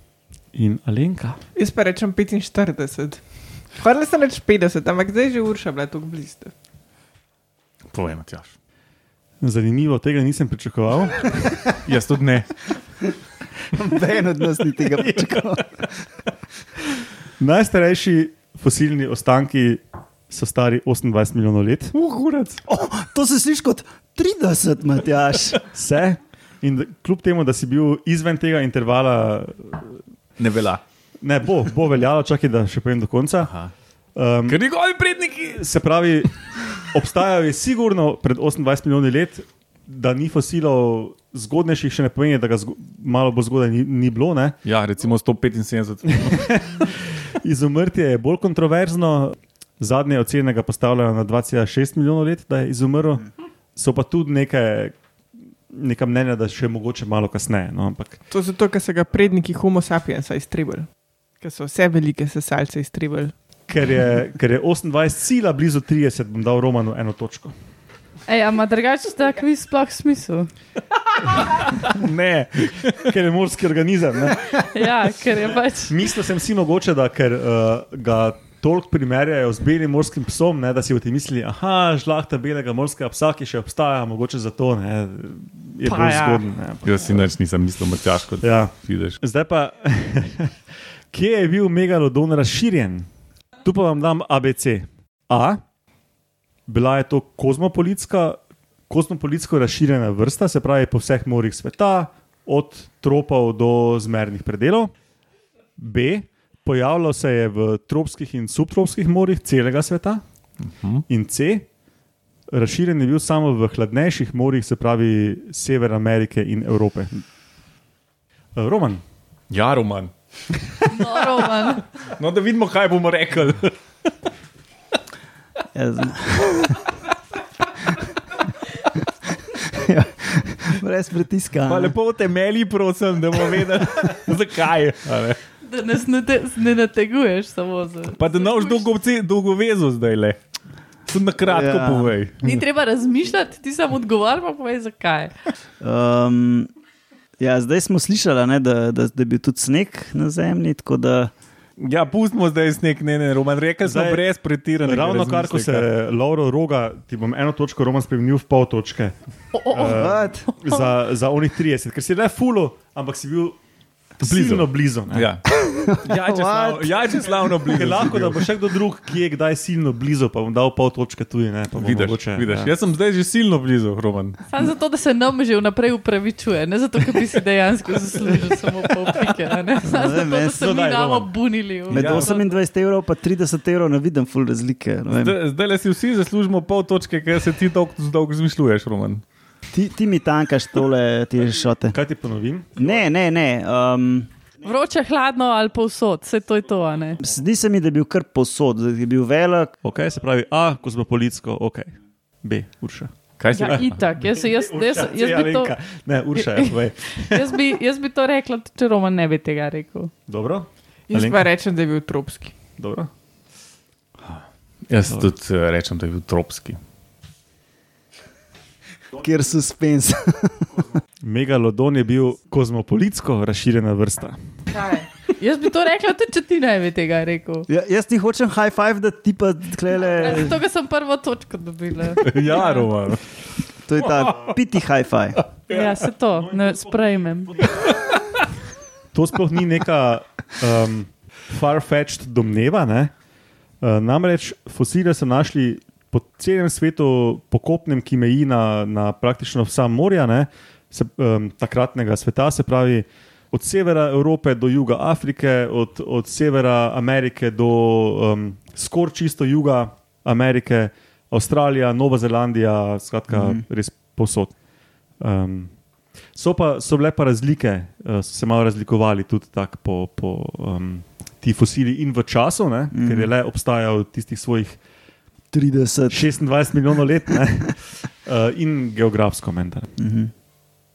in Alenka. jaz pa rečem 45. Hvala, sem reč 50, ampak zdaj je že Urša bila tako blizu. Povej, Matjaš. Zanimivo, tega nisem pričakoval. Jaz tudi ne. Noben od nas ni tega pričakoval. Najstarejši fosilni ostanki so stari 28 milijonov let. Uhurac. Oh, to se sliši kot 30, Matjaš. Vse. In da- kljub temu, da si bil izven tega intervala, Ne velja. ne bo, bo veljalo, čakaj, da še povem do konca. Um, Ker njegovi predniki. se pravi, obstajajo je sigurno pred 28 milijoni let, da ni fosilov zgodnejših, še ne pomeni, da ga zgo, malo bolj zgodaj ni, ni bilo. Ne? Ja, recimo 175. Izumrtje je bolj kontroverzno. Zadnje ocene ga postavljajo na 2,6 milijona let, da je izumrl. So pa tudi neke, neka mnenja, da še mogoče malo kasneje. No, ampak To je zato, ker so ga predniki Homo sapiensa iztrebili, ker so vse velike sesalce iztrebili. ker je, ker je 28 sila blizu 30, bom dal Romanu eno točko. Ej, a ima drugače ta kviz sploh smisel? Ne, ker je morski organizem. Ne. Ja, ker je pač. Mislil sem si mogoče, da ker uh, ga toliko primerjajo z belim morskim psom, ne, da si boste mislili, aha, žlahta belega morskega psa, ki še obstaja, mogoče zato ne, je Pa bolj ja. zgodn. Ne, Jaz si nič nisem mislil, Matjaš, kot ja. vidiš. Zdaj pa, kje je bil megalodon razširjen? Tu pa vam dam ABC. A, bila je to kozmopolitska, kozmopolitsko razširjena vrsta, se pravi po vseh morjih sveta, od tropov do zmernih predelov. B, pojavljal se je v tropskih in subtropskih morjih celega sveta. Mhm. In C, razširjen je bil samo v hladnejših morjih, se pravi Sever Amerike in Evrope. Eh, Roman. Ja, Roman. Noroman. No, da vidimo, kaj bomo rekli. Ja, z- brez pritiska. Pa lepo temelji, prosim, da bomo vedeli, zakaj. a ne. Da nas ne, te, ne nateguješ samo za. Pa da ne boš dolgo, dolgo vezo zdaj le. Tudi na kratko Ja. ja. povej. Ni treba razmišljati, ti sam odgovarj, pa povej zakaj. Um, ja, zdaj smo slišali, ne, da, da, da je bil tudi sneg na zemlji, tako da Ja, pustimo zdaj snek, ne, ne, Roman, rekel sem Zdaj, brez pretiranega. Ravno kar, ko razmisleka. se Lauro roga, ti bom eno točko Roman spremenil v pol točke. Eh, za, za onih 30, ker si le fulo, ampak si bil Blizu. silno blizu. ne. Ja, ja, če slavno, ja, če slavno blizu. Ker lahko, si da bil. bo še kdo drug, ki je kdaj silno blizu, pa bom dal pol točke tudi. Ne, pa bo Vidiš, mogoče, vidiš. Ja. Jaz sem zdaj že silno blizu, Roman. Sam zato, da se nam že vnaprej upravičuje, ne zato, ker bi si dejansko zaslužil samo pol pike. a ne. Samo Ne, meni Zato, da se se mi dodaj, damo Roman. bunili. v- med Ja. 28 evrov in 30 evrov ne vidim ful razlike. ne vem. Zdaj zdajle si vsi zaslužimo pol točke, ker se ti dolgo dolg zmišljuješ, Roman. Ti, ti mi tankaš tole, ti šote. Kaj ti ponovim? Ne, ne, ne. Um, Vroče, hladno ali povsod, vse to je to. a ne. Zdi se mi, da je bil kar posod, da je bil velik. Okay, se pravi, A, kozmopolitsko, ok. B, Urša. Kaj si? Ja, itak, jaz, jaz, jaz, jaz, jaz, bi to, Alenka. Ne, Urša je, povej. jaz, bi, jaz bi to rekla, tudi če Roman ne bi tega rekel. Dobro? Jaz Alenka? pa rečem, da je bil tropski. Dobro. Jaz tudi eh, rečem, da je bil tropski. Kjer suspens. Megalodon je bil kozmopolitsko razširjena vrsta. Jaz bi to rekla, tudi če ti ne bi tega rekel. ja, jaz ti hočem high five, da ti pa klele. Zato, ker sem prvo točko dobila. Ja, Roman. To je ta piti high five. Ja, se to, ne sprejmem. To sploh ni neka um, far-fetched domneva. Ne? Uh, namreč fosile so našli po celem svetu, po kopnem, ki meji na, na praktično vsa morja ne? se, um, takratnega sveta, se pravi od severa Evrope do juga Afrike, od, od severa Amerike do um, skoraj čisto juga Amerike, Avstralija, Nova Zelandija, skratka, mm. res posod. Um, So, pa, so bile pa razlike, eh, so se malo razlikovali tudi tako po, po um, ti fosili in v času, ne, mm. ker je le obstajal tistih svojih 30. 26 milijonov let, ne, uh, in geografsko, menda. Mhm.